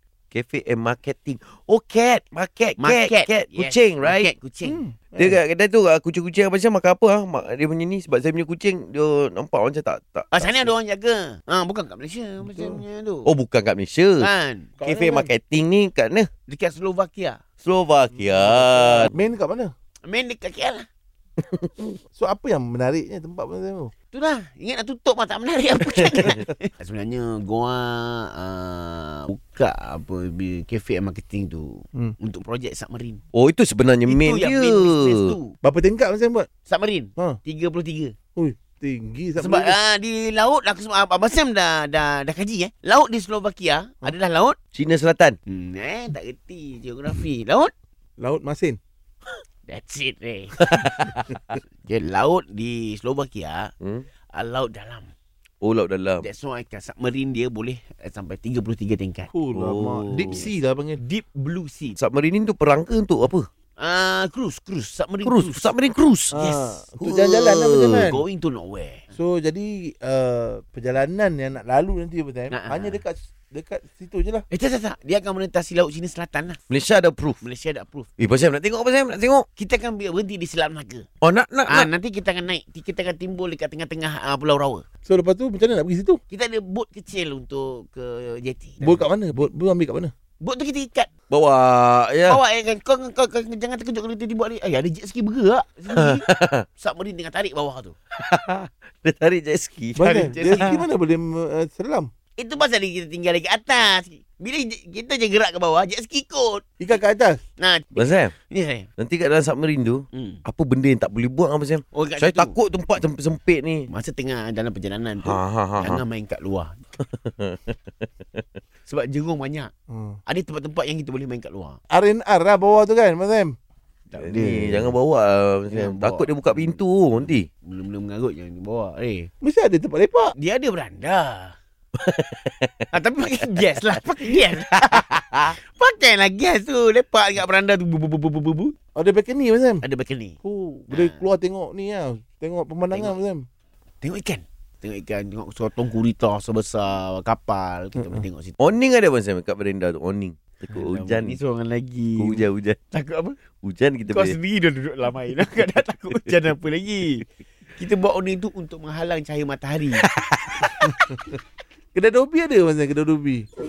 Cafe and marketing. Oh, cat. Market. Market. Cat, Market. cat. Yes. Kucing, right? Market kucing. Hmm. Dia kat kedai tu ah, kucing-kucing apa macam makan apa ah. Mak, dia punya ni sebab saya punya kucing dia nampak macam tak tak. Ah, sana ada orang jaga. Ah, bukan kat Malaysia. Malaysia punya tu. Oh bukan kat Malaysia. Kan. Kat Cafe mana, marketing ni kat mana? Dekat Slovakia. Slovakia. Main kat mana? I mean dekat KL lah. So apa yang menariknya tempat Tuan Sam tu? Itulah. Ingat nak tutup mah tak menarik apa kan. Sebenarnya gua uh, buka apa bi- cafe and marketing tu Hmm. untuk projek submarine. Oh itu sebenarnya main Itu yang dia. main business tu. Berapa tingkat Tuan Sam buat? Submarine. Ha. 33. Tinggi Sebab ah. boleh- uh, di laut aku sebab Abang Sam dah dah dah kaji eh. Laut di Ha. Slovakia adalah laut. Cina Selatan. Hmm, eh tak reti geografi. Laut Laut Masin. That's it eh. Dia laut di Slovakia Hmm? uh, laut dalam. Oh laut dalam. That's why kan submarine dia boleh uh, sampai 33 tingkat. Cool lah, Oh. mak. Deep sea lah panggil. Deep Blue Sea. Submarine ni untuk perang ke untuk apa? Ah uh, cruise, cruise, submarine Cruise, cruise. submarine cruise. Ah, Yes. Untuk jalan-jalan lah macam kan? Going to nowhere. So jadi uh, perjalanan yang nak lalu nanti apa time Nak, nah, hanya ah. dekat dekat situ je lah. Eh tak tak tak. Dia akan menentasi laut Cina Selatan lah. Malaysia ada proof. Malaysia dah approve. Eh pasal nak tengok apa saya nak tengok. Kita akan berhenti di Selat Melaka. Oh nak nak. Ah nak. nanti kita akan naik. Kita akan timbul dekat tengah-tengah uh, Pulau Rawa. So lepas tu macam mana nak pergi situ? Kita ada bot kecil untuk ke jeti. Bot kat mana? Bot, bot ambil kat mana? Bot tu kita ikat Bawa ya. Awak eh kan kau, kau, kau, kau jangan terkejut kalau tiba-tiba ada eh, ada jet ski bergerak. Sendiri. Submarine tengah tarik bawah tu. Dia tarik jet ski. Mana? Tarik jet Dia ski. pergi mana boleh uh, selam? Itu pasal dia kita tinggal lagi atas. Bila j- kita je gerak ke bawah, jet ski ikut. Ikan kat atas. Nah, Pasal ni saya. nanti kat dalam submarine tu Hmm. apa benda yang tak boleh buat apa saya? Oh, kat Saya situ. takut tempat sem- sempit ni. Masa tengah dalam perjalanan tu, Ha ha ha. ha. jangan main kat luar. Sebab jerung banyak. Hmm. Ada tempat-tempat yang kita boleh main kat luar. R&R lah bawah tu kan Mas Sam. Tak Ni boleh. jangan bawa lah, Jangan bawa. Takut dia buka pintu nanti Belum-belum mengarut jangan dibawa. Eh, Mesti ada tempat lepak. dia ada beranda. ah, tapi pakai gas lah. Pakai gas lah. Pakailah gas tu. Lepak dekat beranda tu. Bu, bu, bu, bu, bu, bu, bu. Ada Oh, balcony Mas Sam. Ada balcony. Oh, boleh keluar tengok ni lah. Tengok pemandangan Mas Sam. Tengok ikan. Tengok ikan. Tengok sotong gurita sebesar kapal. Kita boleh tengok situ. Awning ada Abang Sam kat veranda tu Awning Takut hujan Ni seorang lagi. Takut hujan hujan Takut apa? Hujan kita Kau boleh sendiri dah duduk lama ini. Kau dah takut hujan apa lagi. Kita buat order tu untuk menghalang cahaya matahari. Kedai dobi ada Mas Sam, kedai dobi.